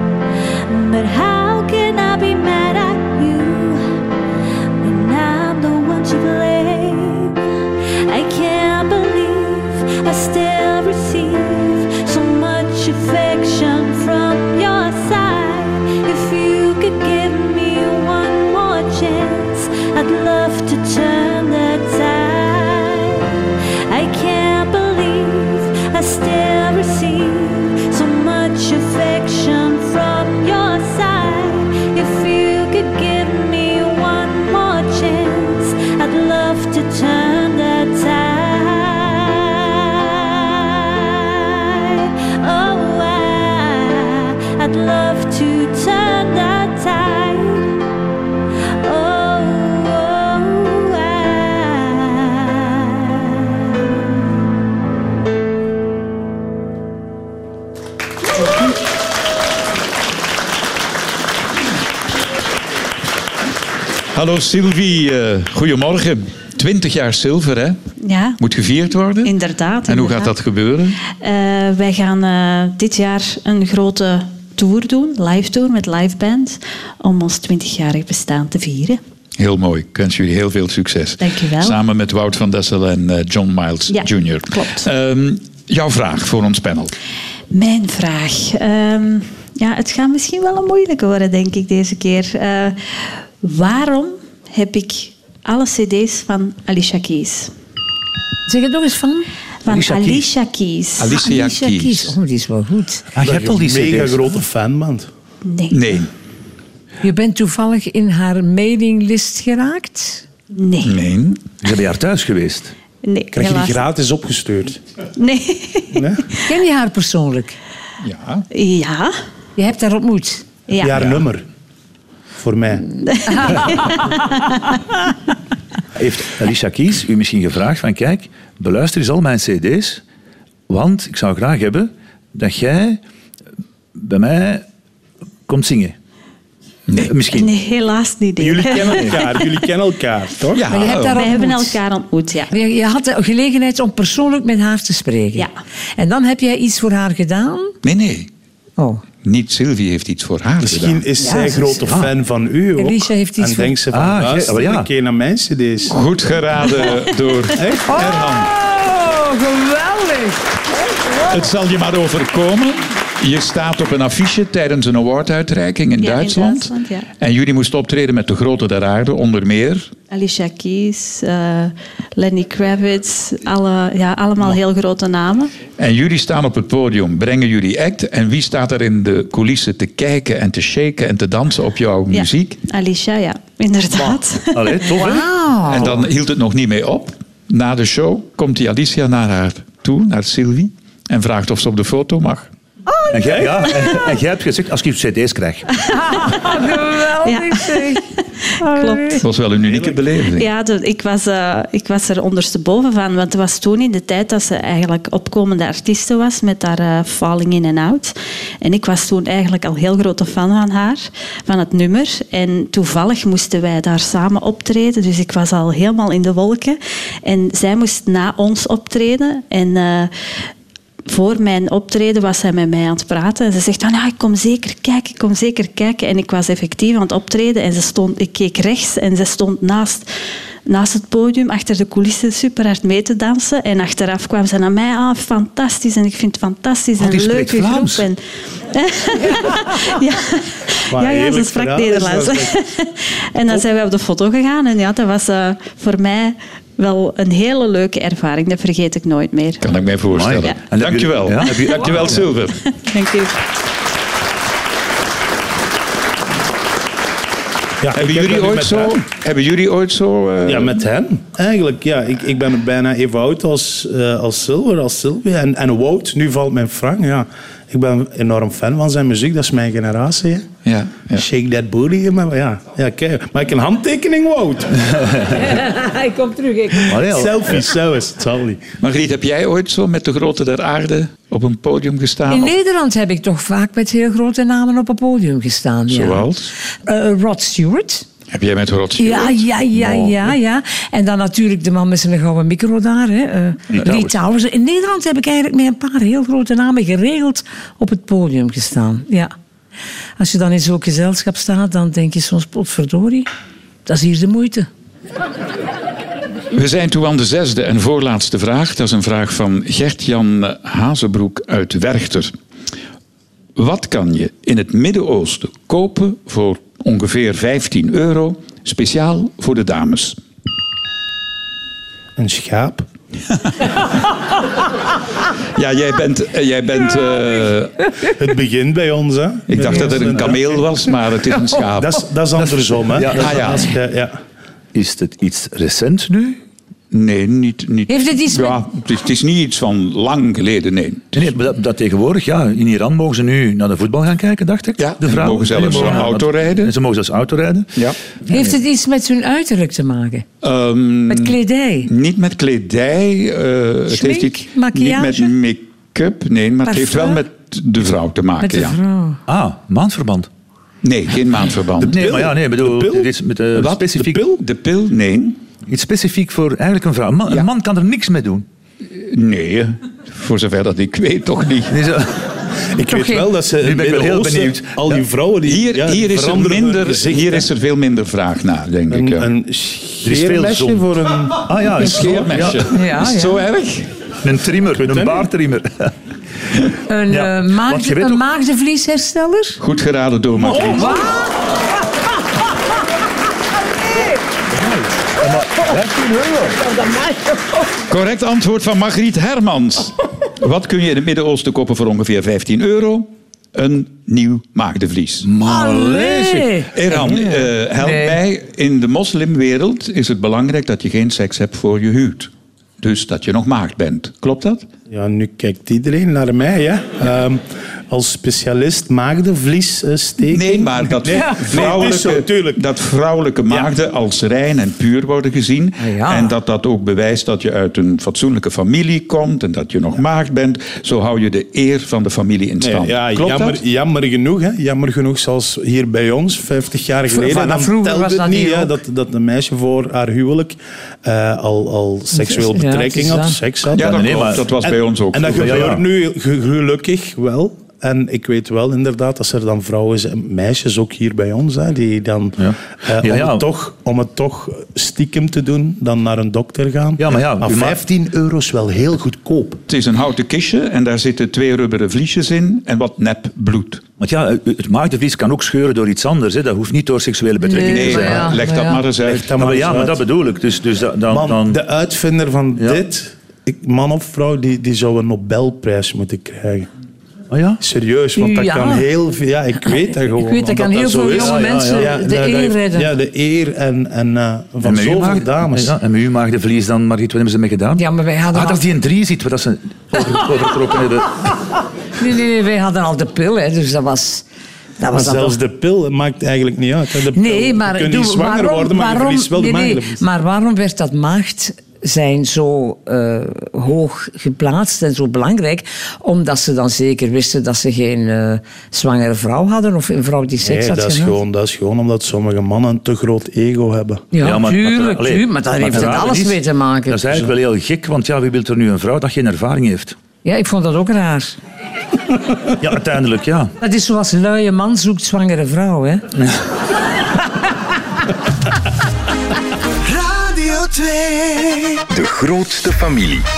But how can I be mad at you when I'm the one to blame? I can't believe I still receive so much affection from your side. If you could give me one more chance, I'd love to turn the tide. I can't believe I still receive so much affection from your side. If you could give me one more chance, I'd love to turn the tide. Oh, I, I'd love to turn the tide. Oh, oh, I. Hallo Sylvie, eh, goedemorgen. 20 jaar zilver, hè? Ja, Moet gevierd worden. inderdaad. En hoe gaat inderdaad. dat gebeuren? Eh, wij gaan eh, dit jaar een grote tour doen, live tour met live band, om ons 20-jarig bestaan te vieren. Heel mooi. Ik wens jullie heel veel succes. Dankjewel. Samen met Wout van Dessel en eh, John Miles Ja, Jr. klopt. Ehm, jouw vraag voor ons panel. Mijn vraag. ehm, ja, het gaat misschien wel een moeilijke worden, denk ik, deze keer. Eh, waarom heb ik alle cd's van Alicia Keys? Zeg het nog eens van. Van Alicia Alicia, Keys. Keys. Alicia, Keys. Oh, die is wel goed. Ah, je hebt al die een mega cd's. grote fan, man. Nee. Nee, Je bent toevallig in haar mailinglist geraakt. Nee. Nee. nee. Ze zijn bij haar thuis geweest. Krijg je die helaas. gratis opgestuurd? Nee. Nee? Ken je haar persoonlijk? Ja. Ja. Je hebt haar ontmoet. Ja. Jaar nummer. Voor mij. Heeft Alicia Keys u misschien gevraagd van kijk, beluister eens al mijn cd's, want ik zou graag hebben dat jij bij mij komt zingen. Nee. Misschien. Nee, helaas niet. nee. Jullie kennen elkaar, jullie kennen elkaar, toch? Ja. oh. Maar je hebt haar Wij hebben ontmoet. elkaar ontmoet, ja. Je, je had de gelegenheid om persoonlijk met haar te spreken. Ja. En dan heb jij iets voor haar gedaan. Nee, nee. Oh. Niet Sylvie heeft iets voor haar Misschien is zij ze grote is- fan van u ook. Alicia heeft iets en voor- denkt ze van, Ah, jij- luister, maar ja. een keer naar mijn cd's. gedaan. Goed geraden door Erhan. Oh, geweldig. Het zal je maar overkomen. Je staat op een affiche tijdens een awarduitreiking in Ja, in Duitsland. Duitsland, ja. En jullie moesten optreden met de grote der aarde, onder meer. Alicia Keys, eh, Lenny Kravitz, alle, ja, allemaal heel grote namen. En jullie staan op het podium, brengen jullie act. En wie staat er in de coulissen te kijken en te shaken en te dansen op jouw Ja. muziek? Alicia, ja, inderdaad. Allee, tof hè? Oh. En dan hield het nog niet mee op. Na de show komt die Alicia naar haar toe, naar Sylvie. En vraagt of ze op de foto mag. Oh En jij, ja, en, en jij hebt gezegd, als ik cd's krijg. Ja. Klopt. Het was wel een unieke beleving. Ja, de- ik, was, eh, ik was er ondersteboven van. Want het was toen in de tijd dat ze eigenlijk opkomende artiesten was met haar eh, Falling In and Out. En ik was toen eigenlijk al heel grote fan van haar, van het nummer. En toevallig moesten wij daar samen optreden. Dus ik was al helemaal in de wolken. En zij moest na ons optreden. En... eh, voor mijn optreden was zij met mij aan het praten. En ze zegt van, ja, ik kom zeker kijken, ik kom zeker kijken. En ik was effectief aan het optreden. En ze stond, ik keek rechts en ze stond naast, naast het podium, achter de coulissen, super hard mee te dansen. En achteraf kwam ze naar mij aan, fantastisch. En ik vind het fantastisch Oh, en die een spreekt leuke Vlaams. groep. En, ja. ja, Wat een ja, ze heerlijk sprak verhaal is Nederlands. dat, en dan zijn we op de foto gegaan. En ja, dat was eh, voor mij wel een hele leuke ervaring. Dat vergeet ik nooit meer. Kan ik mij voorstellen. Ja. En heb Dankjewel. jullie- ja, heb je- Dankjewel, Silver. Dank u. Ja, Hebben ik heb dat jullie, nu ooit met zo, haar- hebben jullie ooit zo... eh, Ja, met hen. Eigenlijk, ja. Ik, ik ben bijna even oud als, eh, als Silver, als Sylvia. En, en Wout, nu valt mijn Frank, ja. Ik ben enorm fan van zijn muziek, dat is mijn generatie. hè. ja, ja. Shake that booty, maar ja. ja kijk, maak een handtekening, Wout. ik kom terug. Ik. Maar ja, Selfies, zo is het, sorry. Margriet, heb jij ooit zo met de grote der aarde op een podium gestaan? In Of- Nederland heb ik toch vaak met heel grote namen op een podium gestaan. Ja. Zoals? Eh, Rod Stewart. Heb jij met Rod Stewart? Ja, ja, ja, ja, ja. En dan natuurlijk de man met zijn gouden micro daar. Hè. eh, Lee Towers. Towers. In Nederland heb ik eigenlijk met een paar heel grote namen geregeld op het podium gestaan. Ja. Als je dan in zo'n gezelschap staat, dan denk je soms, potverdorie, dat is hier de moeite. We zijn toe aan de zesde en voorlaatste vraag. Dat is een vraag van Gert-Jan Hazebroek uit Werchter. Wat kan je in het Midden-Oosten kopen voor ongeveer 15 euro, speciaal voor de dames? Een schaap. Ja, jij bent... eh, jij bent eh, Het begint bij ons, hè. ik dacht dat er een kameel was, maar het is een schaap. Dat is, dat is andersom, hè. Ja, Dat is- ah, ja. als je- ja. Is het iets recent nu? Nee, niet... niet Heeft het iets met- Ja, het is, het is niet iets van lang geleden, nee. Nee, maar dat, dat tegenwoordig, ja. In Iran mogen ze nu naar de voetbal gaan kijken, dacht ik. Ja, de en vrouwen. mogen zelfs Ja, een want- auto rijden. en Ze mogen zelfs auto rijden. Ja. Heeft het iets met hun uiterlijk te maken? Ehm, Met kledij? Niet met kledij. eh, het Schmink, heeft iets, maquillage? Niet met make-up, nee. Maar het heeft wel Parfum? met de vrouw te maken, Met de ja. vrouw? Ah, maandverband. Nee, geen maandverband. Nee, maar ja, nee, ik bedoel, De pil? dit is met, eh, Wat? specifiek, De pil? De pil? Nee. iets specifiek voor eigenlijk een vrouw. Een man, een Ja. man kan er niks mee doen. Nee, eh, voor zover dat ik weet toch niet. Nee, zo- Ik weet geen- wel dat ze... Nu ben ik wel heel Midden-Oosten, benieuwd. Al die vrouwen die... Hier, ja, die hier, is, er veranderen hun minder, gezicht, hier hè. is er veel minder vraag naar, denk ik. Een, Ja. een scheermesje zon. voor een... ah ja, een Scheermesje. Ja, is het ja. zo erg? Een trimmer, een het baardtrimmer. Een, Ja, eh, want maagde- je weet een ook- maagdenvlieshersteller? Goed geraden door Oh, Margriet. Correct antwoord van Margriet Hermans. Wat kun je in het Midden-Oosten kopen voor ongeveer 15 euro? Een nieuw maagdenvlies. Allee. Iran, eh, help Nee. mij. In de moslimwereld is het belangrijk dat je geen seks hebt voor je huwt. Dus dat je nog maagd bent. Klopt dat? Ja, nu kijkt iedereen naar mij, hè. Ehm, als specialist maagdenvlies eh, steken. Nee, maar dat, Nee, het is zo, vrouwelijke, tuurlijk. dat vrouwelijke maagden als rein en puur worden gezien. Ah, ja. En dat dat ook bewijst dat je uit een fatsoenlijke familie komt en dat je nog maagd bent. Zo hou je de eer van de familie in Nee, stand. ja, Klopt jammer, dat? jammer genoeg, hè. Jammer genoeg, zoals hier bij ons, 50 jaar geleden. vanaf dan vroeger telde was het dat niet, hier hè, ook. dat, dat een meisje voor haar huwelijk eh, al, al seksueel Ja, het is betrekking waar. had, seks had. Ja, En- dat, nee, klopt. maar- dat was bij en- ons ook. En dat zo. gebeurt Ja, ja. nu ge- gelukkig wel. En ik weet wel inderdaad dat er dan vrouwen zijn, meisjes ook hier bij ons, hè, die dan Ja. eh, om, Ja, ja. Het toch, om het toch stiekem te doen, dan naar een dokter gaan. Ja, maar ja, u maakt- 15 euro is wel heel goedkoop. Het is een houten kistje en daar zitten twee rubberen vliesjes in en wat nep bloed. Want ja, het maagdenvlies kan ook scheuren door iets anders. Hè. Dat hoeft niet door seksuele betrekking Nee, te Nee, zijn. maar ja, leg maar dat ja. maar eens uit. Leg dat Ja, maar, ja, eens maar uit. dat bedoel ik. Dus, dus da- dan, Man, dan, de uitvinder van Ja. dit, ik, man of vrouw, die, die zou een Nobelprijs moeten krijgen. Oh ja? Serieus, want dat Ja. kan heel veel... Ja, ik weet dat gewoon. Ik weet, dat kan heel zo veel is. jonge mensen de dat- eer dat- redden. Ja, de eer en, en eh van met uw zoveel maagd- dames. Ja, en met uw maagdenvlies dan, Margriet, wat hebben ze mee gedaan? Ja, maar wij hadden Ah, dat al- die een drie ziet, wat dat ze over- overtrokken hebben. Nee, nee, nee, wij hadden al de pil, hè, dus dat was... Dat Maar was al. zelfs de pil maakt eigenlijk niet uit. hè. De pil- Nee, maar je kunt doe- niet zwanger waarom, worden, maar waarom, je verliest wel de nee, nee, maagdelijkheid. Maar waarom werd dat maagd zijn zo eh, hoog geplaatst en zo belangrijk? Omdat ze dan zeker wisten dat ze geen eh, zwangere vrouw hadden of een vrouw die seks Nee, had dat is, gehad. gewoon, dat is gewoon omdat sommige mannen een te groot ego hebben. Ja, Ja, maar- maar- tuurlijk, allee, tuurlijk, maar daar maar heeft het het rare alles is- mee te maken. Dat is eigenlijk wel heel gek, want ja, wie wil er nu een vrouw dat geen ervaring heeft? Ja, ik vond dat ook raar. Ja, uiteindelijk, ja. Dat is zoals luie man zoekt zwangere vrouw, hè. De grootste familie.